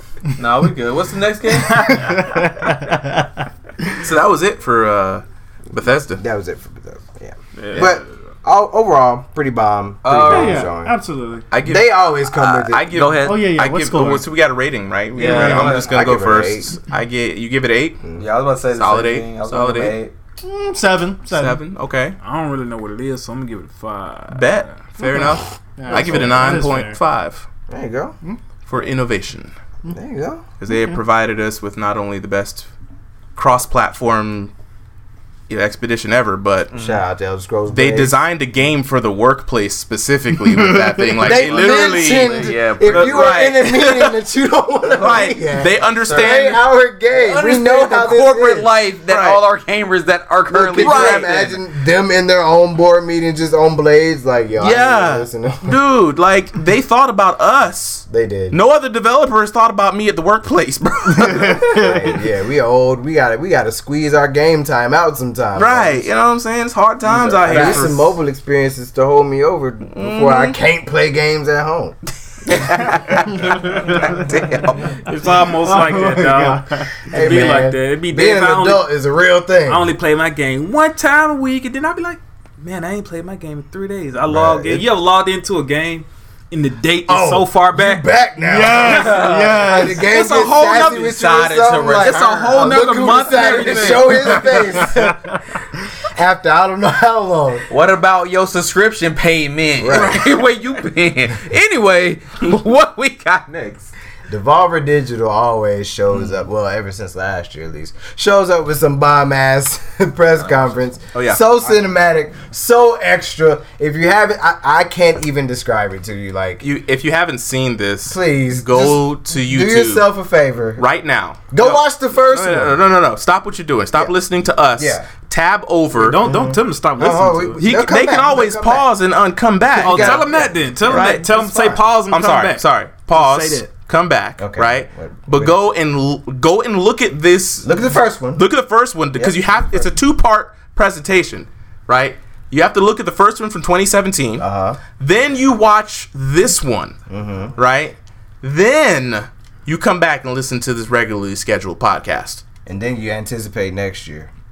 No, we good. What's the next game? so that was it for uh, Bethesda. That was it for Bethesda. Yeah. Yeah. But all, overall, pretty bomb. Pretty Uh, bomb yeah, showing. absolutely. I Oh, give. They always come with it. I give. Go ahead. Oh yeah, yeah. I what's give. going oh, so we got a rating, right? We got a Yeah, rating. yeah. I'm just gonna I go give it an first. I get. You give it eight, Yeah, I was about to say the Solid same eight. thing. I was Solid gonna go eight. Mm, seven, seven. seven. Okay. I don't really know what it is, so I'm gonna give it a five. Bet. Fair enough. Yeah, I give it a that nine is point fair. five there you go. for innovation There you go. because they have provided us with not only the best cross-platform you know, expedition ever, but Shout out to Elder Scrolls. they Blade. designed a game for the workplace specifically with that thing. Like They they literally. mentioned yeah, if but- you were in a right. meeting that you don't want to Right. be at. They Eight understand. hour game. We Understand know how the this corporate is. life that Right. all our gamers that are Could currently you right. imagine them in their own board meeting, just on blades? Like, yo, Yeah. I didn't even listen to Dude, like they thought about us. They did. No other developer has thought about me at the workplace, bro. Like, yeah, we old. We got to We got to squeeze our game time out sometimes. right. You know what I'm saying? It's hard times out I here. need some mobile experiences to hold me over before I can't play games at home. It's almost like that, dog. Hey, be man, like that. It'd be Oh Being days an I only, adult is a real thing. I only play my game one time a week, and then I'd be like, man, I ain't played my game in three days. I logged in. it- You ever logged into a game and the date is Oh, so far back? back now. Yes, yes. Like, the game It's a gets whole sassy nother- with you or decided to something, like, return. It's a whole I'll nother look who month and decided to everything. show his face after I don't know how long. What about your subscription payment? Where you been? Anyway, what we got next? Devolver Digital always Hmm. shows up. Well, ever since last year, at least shows up with some bomb ass press conference. Oh, yeah. so cinematic, so extra. If you haven't, I, I can't even describe it to you. Like, You, if you haven't seen this, please go to do YouTube yourself a favor. right Oh, now. Go watch the first No, one. no, no, no, no. Stop what you're doing. Stop listening to us. Yeah. Tab over. Don't don't tell them to stop listening Uh-huh, to we- it. He, They'll come they back. can always They'll come pause and un- come back. Oh, got tell it. them that then. Tell them Right. that. Tell them That's say fine. pause and I'm come sorry. back. Sorry. Pause. Say that. Come back. Okay. Right. Wait, but wait. go and l- go and look at this. Look at the first one. Look at the first one because Yep. you have. It's a two part presentation. Right. You have to look at the first one from 2017. Uh-huh. Then you watch this one. Mm-hmm. Right. Then you come back and listen to this regularly scheduled podcast. And then you anticipate next year.